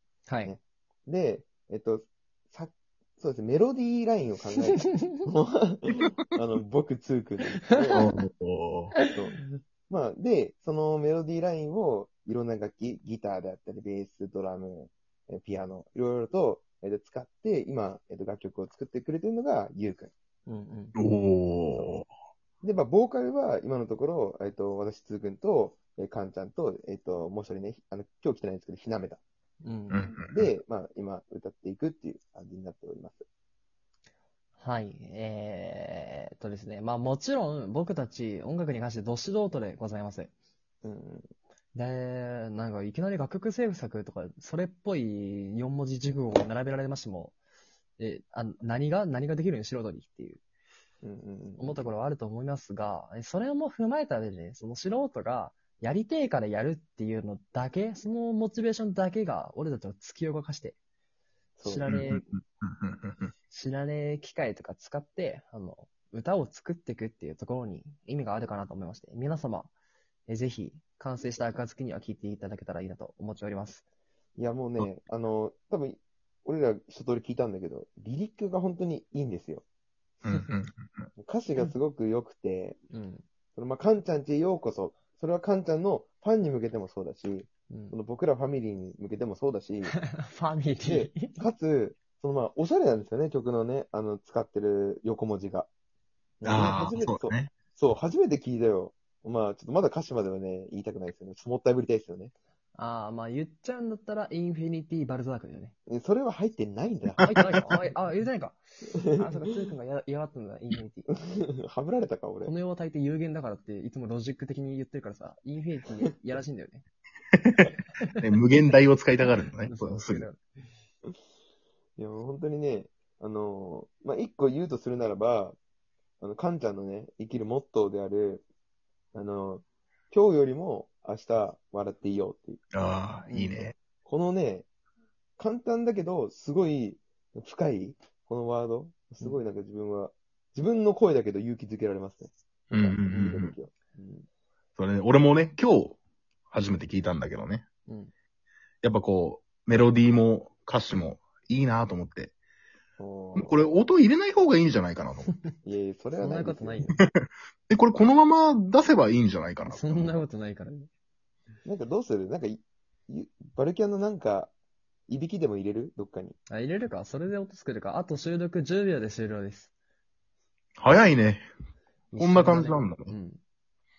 はい。で、えっと、さ、そうですね、メロディーラインを考えたのは。 あの、僕、つーくんなんですけどおーそうまあ、で、そのメロディーラインを、いろんな楽器、ギターであったり、ベース、ドラム、えピアノ、いろいろと、えっと、使って、今、えっと、楽曲を作ってくれてるのが、ゆうくん。 うんうん。おーで、まあ、ボーカルは、今のところ、えっと、私、つーくんと、えーかんちゃんと、えっと、もう一人ね、ひあの、今日来てないんですけど、ひなめた。うんうんうんで、まあ、今、歌っていくっていう感じになっております。はい。えーっとですね。まあもちろん僕たち音楽に関してどしどうとでございます。うん。で、なんかいきなり楽曲制作とか、それっぽい四文字熟語を並べられましても、え、あ何が何ができるにしろどりっていううんうんうん。思ったところはあると思いますが、えそれも踏まえた上でね、その素人がやりてえからやるっていうのだけ、そのモチベーションだけが俺たちの突き動かして、そう知らねえうんうんうんうん知らねえ機械とか使って、あの、歌を作っていくっていうところに意味があるかなと思いまして、皆様、えぜひ、完成した暁には聴いていただけたらいいなと思っております。いや、もうね、あの、多分、俺ら一通り聞いたんだけど、リリックが本当にいいんですよ。うんうん歌詞がすごく良くて、うん。そのまあ、カンちゃんちへようこそ、それはカンちゃんのファンに向けてもそうだし、うん その僕らファミリーに向けてもそうだ し、ファミリー。 かつ、そのまあ、おしゃれなんですよね、曲のね、あの、使ってる横文字が。ああ、初めてそうだね。そう、初めて聞いたよ。まあ、ちょっとまだ歌詞まではね、言いたくないですよね。もったいぶりたいですよね。ああ、まあ言っちゃうんだったら、インフィニティ・バルザークだ よね。えそれは入ってないん だよ。あ、言ってないか。あ、あ言ってないか。あ、そうか、つーくんがや嫌がったんだ、インフィニティ。はぶられたか、俺こ。の世は大抵有限だからって、いつもロジック的に言ってるからさ、インフィニティやらしいんだよね。ね無限大を使いたがる のね。そうすそうぐ。だいや、もう本当にね、あのーまあ、一個言うとするならば、あの、カンちゃんのね、生きるモットーである、あのー今日よりも明日笑っていいよっていう。ああ、いいね。このね、簡単だけど、すごい深い、このワード、すごいなんか自分は、自分の声だけど勇気づけられますね。うんうんうんう聞いんた。時はうんそれ、俺もね、今日、初めて聞いたんだけどね。うんやっぱこう、メロディーも歌詞もいいなと思って。おーこれ、音入れない方がいいんじゃないかなと思って。いやいや、それそはんないでなこすとよないよ。で、これこのまま出せばいいんじゃないかなとそんなことないからね。なんかどうするなんかい、いバルキャンのなんか、いびきでも入れるどっかに。あ、入れるかそれで音作るかあと収録10秒で終了です。早いね。こんな感じなんだねうん。